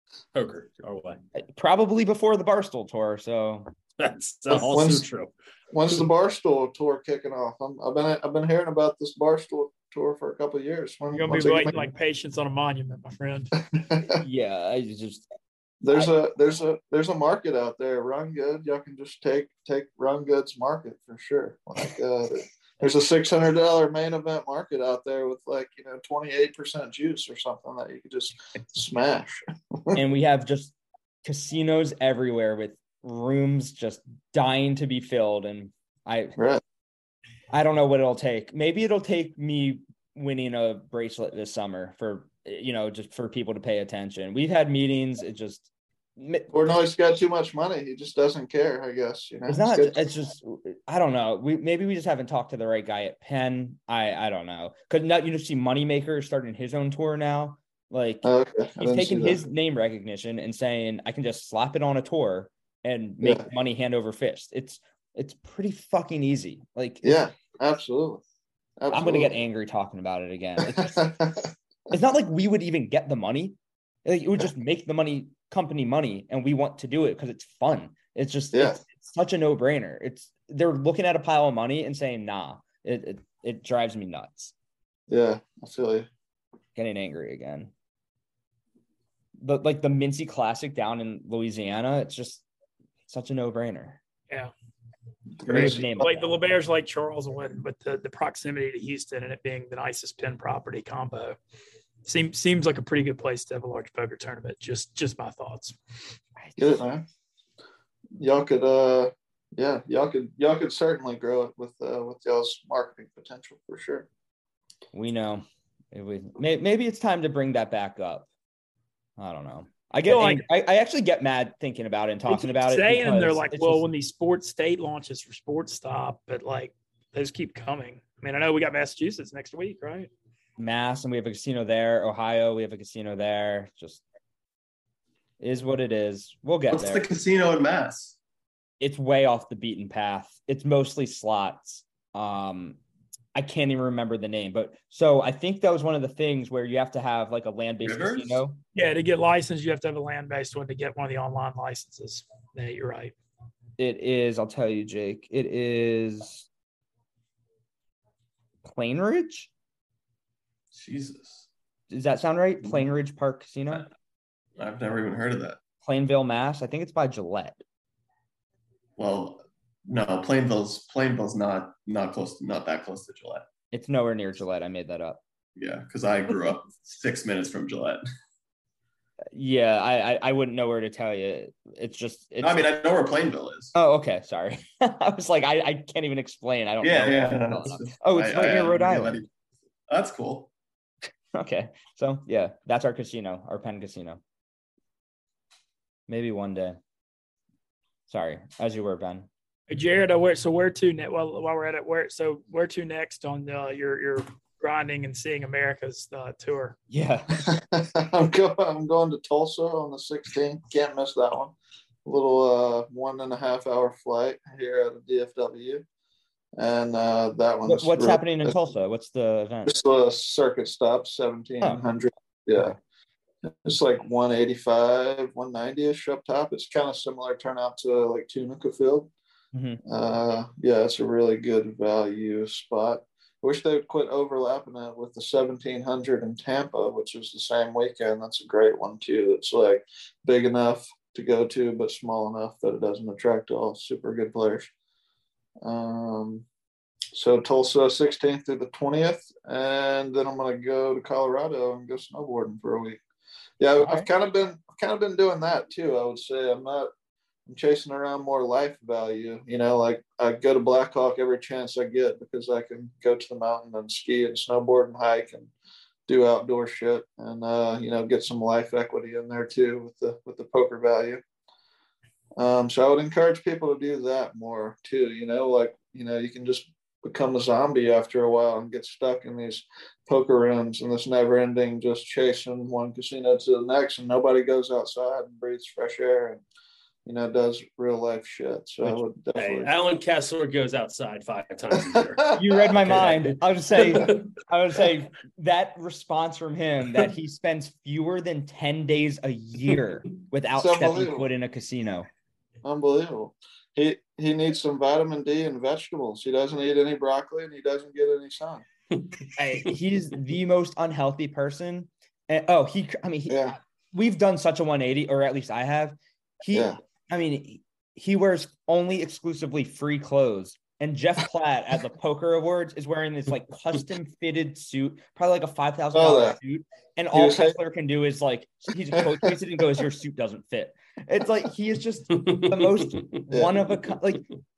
Poker oh, our way. Uh, probably before the Barstool tour. So That's also When's- true. When's the Barstool tour kicking off? I'm, I've been I've been hearing about this Barstool tour for a couple of years. When, You're gonna be waiting like patience on a monument, my friend. yeah, I just there's a there's a there's a market out there. Run good. Y'all can just take take Run Good's market for sure. Like uh, there's a six hundred dollar main event market out there with like you know twenty eight percent juice or something that you could just smash. and we have just casinos everywhere with rooms just dying to be filled and i Right. I don't know what it'll take maybe it'll take me winning a bracelet this summer for you know just for people to pay attention we've had meetings it just Or no, he's got too much money. He just doesn't care. I guess you know. it's not good- it's just i don't know we maybe we just haven't talked to the right guy at penn i i don't know because now you just see moneymaker starting his own tour now like Oh, okay. He's taking his name recognition and saying I can just slap it on a tour and make Yeah. money hand over fist. It's it's pretty fucking easy. Like Yeah, absolutely. I'm gonna get angry talking about it again. It's, just- it's not like we would even get the money. Like, it would just make the money company money, and we want to do it because it's fun. It's just Yeah. it's, it's such a no brainer. It's they're looking at a pile of money and saying nah. It it, it drives me nuts. yeah, I feel you. Getting angry again. But like the Mincy Classic down in Louisiana, it's just such a no brainer. Yeah. Crazy. name Like the L'Auberge Lake Charles one, but the, the proximity to Houston and it being the nicest Penn property combo seems seems like a pretty good place to have a large poker tournament. Just just my thoughts. Get it, man. Y'all could, uh, yeah, y'all could, y'all could certainly grow it with, uh, with y'all's marketing potential for sure. We know. It would, maybe it's time to bring that back up. I don't know. I get Well, like- I, I actually get mad thinking about it and talking keep about it. saying they're like, well, just- when these sports state launches for sports stop, but like those keep coming. I mean, I know we got Massachusetts next week, right? Mass and we have a casino there. Ohio, we have a casino there. Just is what it is. We'll get What's there. the casino in Mass? it's way off the beaten path. It's mostly slots. Um, I can't even remember the name, but so I think that was one of the things where you have to have like a land-based Rivers? casino. Yeah, to get licensed, you have to have a land based one to get one of the online licenses. Yeah, you're right. It is. I'll tell you, Jake. It is Plainridge. Jesus, Does that sound right? Plain mm-hmm. Ridge Park Casino, I've never even heard of that. Plainville, Mass. I think it's by Gillette. Well, no, Plainville's Plainville's not not close, not that close to Gillette. It's nowhere near Gillette. I made that up. Yeah, because I grew up six minutes from Gillette. Yeah, I I, I wouldn't know where to tell you. It's just. It's, I mean, I know where Plainville is. Oh, okay. Sorry. I was like, I, I can't even explain. I don't yeah, know. yeah. no, it's Oh, it's I- right I near Rhode Island. That's cool. Okay. So yeah, that's our casino, our Penn Casino. Maybe one day. Sorry, as you were, Ben. Hey, Jared, where so where to next? Well, while we're at it, where so where to next on uh, your your grinding and seeing America's uh, tour. Yeah. I'm going. I'm going to Tulsa on the 16th. Can't miss that one. A little uh, one and a half hour flight here at the DFW, and uh, that one. What, what's happening in Tulsa? What's the event? It's a circuit stop, 1700. Oh. Yeah. It's like 185, 190 ish up top. It's kind of similar turnout to like Tunica Field. Mm-hmm. Uh, yeah, it's a really good value spot. I wish they would quit overlapping it with the 1700 in Tampa, which is the same weekend. That's a great one too. It's like big enough to go to, but small enough that it doesn't attract all super good players. Um, so Tulsa 16th through the 20th, and then I'm gonna go to Colorado and go snowboarding for a week. Yeah, I've kind of been I've kind of been doing that too. I would say I'm not I'm chasing around more life value. You know, like I go to Blackhawk every chance I get because I can go to the mountain and ski and snowboard and hike and do outdoor shit and uh, you know get some life equity in there too with the with the poker value. Um, so I would encourage people to do that more too. You know, like you know you can just become a zombie after a while and get stuck in these poker rooms and this never ending just chasing one casino to the next and nobody goes outside and breathes fresh air and you know, does real life shit. So I would definitely. Hey, Alan Kessler goes outside five times a year. you read my mind. I would say, I would say that response from him that he spends fewer than ten days a year without stepping foot in a casino. Unbelievable. He he needs some vitamin D and vegetables. He doesn't eat any broccoli and he doesn't get any sun. hey, he's the most unhealthy person. And, oh, he. I mean, he, yeah. We've done such a 180, or at least I have. He yeah. I mean, he wears only exclusively free clothes. And Jeff Platt at the Poker Awards is wearing this like custom fitted suit, probably like a five thousand oh, dollar suit. And all Kessler can do is like he's quotes it and goes, "Your suit doesn't fit." It's like he is just the most yeah. one of a like.